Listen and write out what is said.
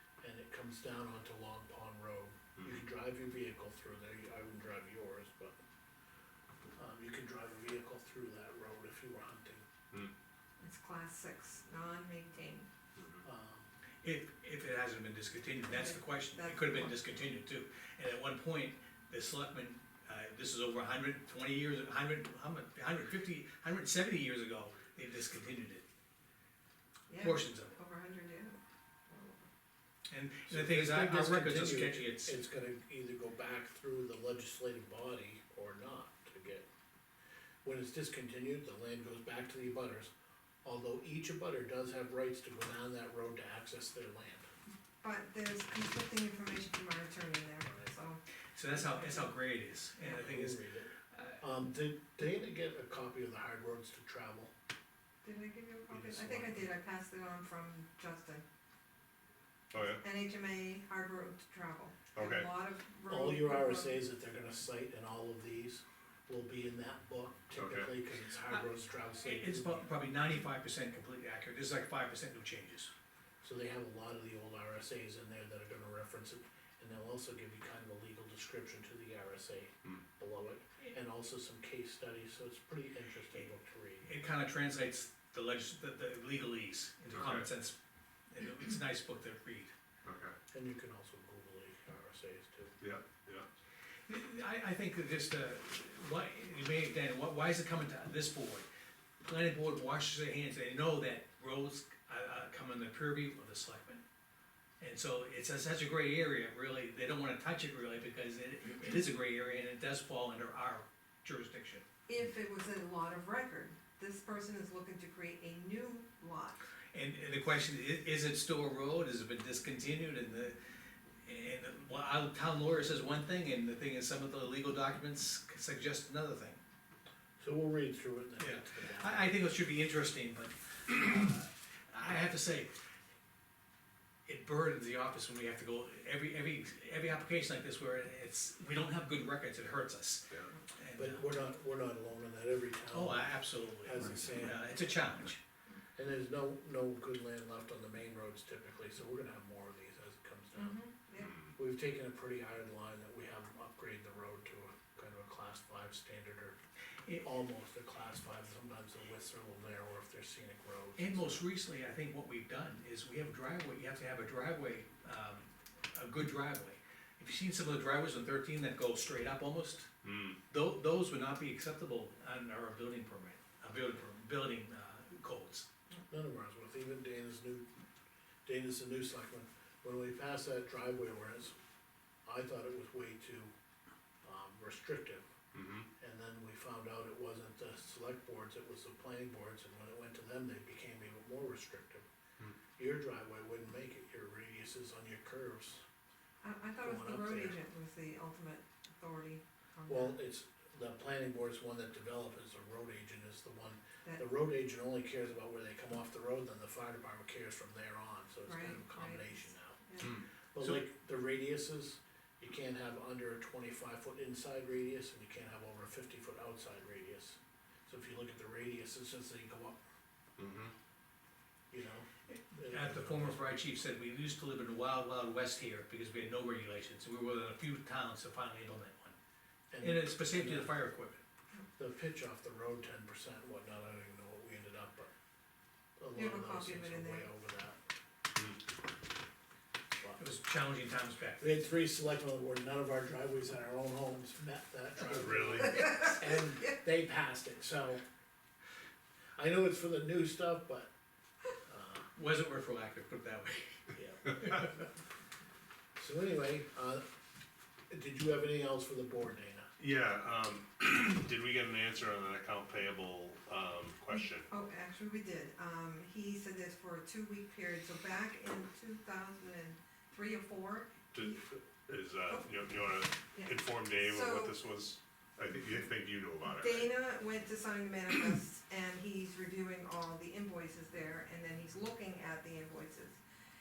and it comes down onto Long Pond Road. You can drive your vehicle through there, I wouldn't drive yours, but, um, you can drive a vehicle through that road if you were hunting. It's class six, non-maintained. Um, If, if it hasn't been discontinued, that's the question, That's it could have been the one. discontinued too, and at one point, the selectmen, uh, this is over hundred twenty years, hundred, hundred fifty, hundred seventy years ago, they discontinued it, Yeah, portions of it. Over a hundred, yeah. And, and so the thing is, if our they our records are discontinue it, sketchy, it's, It's gonna either go back through the legislative body or not to get. When it's discontinued, the land goes back to the abutters, although each abutter does have rights to go down that road to access their land. But there's conflicting information from our attorney there, so. so that's how, that's how gray it is, and the thing is, Read it. Um, did Dana get a copy of the Hard Roads to Travel? Did I give you a copy? just I think I want- did, I passed it on from Justin. Oh, yeah, NHMA Hard Road to Travel. A Okay. lot of road. All your road- RSA's that they're gonna cite in all of these will be in that book typically, cause it's Hard Roads to Travel. so they Uh, it's do- about probably ninety-five percent completely accurate, there's like five percent no changes. So they have a lot of the old RSA's in there that are gonna reference it, and they'll also give you kind of a legal description to the RSA Hmm. below it, and also some case studies, so it's pretty interesting book to read. It kinda translates the legis, the, the legalese into common Okay. sense, and it's a nice book to read. okay, And you can also Google the RSA's too. yeah, yeah. I, I think that just, uh, why, you may, Dan, why, why is it coming to this board? Planning board washes their hands, they know that roads, uh, uh, come in the purview of the selectmen. And so it's a- such a gray area, really, they don't wanna touch it really, because it, it is a gray area and it does fall under our jurisdiction. If it was a lot of record, this person is looking to create a new lot. And, and the question, i- is it still a road, has it been discontinued, and the, and, the- well, our town lawyer says one thing, and the thing is, some of the legal documents suggest another thing. So we'll read through it and then. Yeah, get to that. I, I think it should be interesting, but uh, I have to say, it burdens the office when we have to go, every, every, every application like this where it's, we don't have good records, it hurts us. Yeah. And, But uh, we're not, we're not alone in that, every town. Oh, I- absolutely. As the same. Yeah, It's a challenge. And there's no, no good land left on the main roads typically, so we're gonna have more of these as it comes down. Yeah. We've taken a pretty hard line that we have upgraded the road to a kind of a class five standard or It- almost a class five, sometimes the widths are a little narrower if they're scenic roads. And most recently, I think what we've done is we have a driveway, you have to have a driveway, um, a good driveway. If you've seen some of the driveways on thirteen that go straight up almost, Hmm, tho- those would not be acceptable on our building permit, uh, building, per- building, uh, codes. None of ours was, even Dana's new, Dana's the new selectman, when we passed that driveway ordinance, I thought it was way too, um, restrictive. mhm. And then we found out it wasn't the select boards, it was the planning boards, and when it went to them, they became even more restrictive. Your driveway wouldn't make it, your radiuses on your curves, I, I thought it was Going the up road there. agent was the ultimate authority on that. well, it's, the planning board's one that develops, the road agent is the one. That- The road agent only cares about where they come off the road, then the fire department cares from there on, so it's kind of Right, a right. combination now. yeah. But So- like the radiuses, you can't have under a twenty-five foot inside radius and you can't have over a fifty foot outside radius. So if you look at the radiuses, since they go up. mm-hmm, You know? At the former fire chief said, we used to live in the wild, wild west here because we had no regulations, and we were one of the few towns to finally implement one. And And it's specific to the fire equipment. the pitch off the road, ten percent, whatnot, I don't even know what we ended up, but. A You have a lot of those copy of it things in are way there. over that. It But was challenging times back then. We had three selectmen where none of our driveways in our own homes met that driveway. Really? and they passed it, so. I know it's for the new stuff, but, uh, Wasn't retroactive, put it that way. yeah. So anyway, uh, did you have anything else for the board, Dana? Yeah, um, did we get an answer on that account payable, um, question? Oh, actually, we did, um, he said this for a two-week period, so back in two thousand and three or four, Did, is, uh, you, you wanna Oh. Yeah. inform Dave of So- what this was? I think, you think you knew about it, right? Dana went to sign the manifests, and he's reviewing all the invoices there, and then he's looking at the invoices.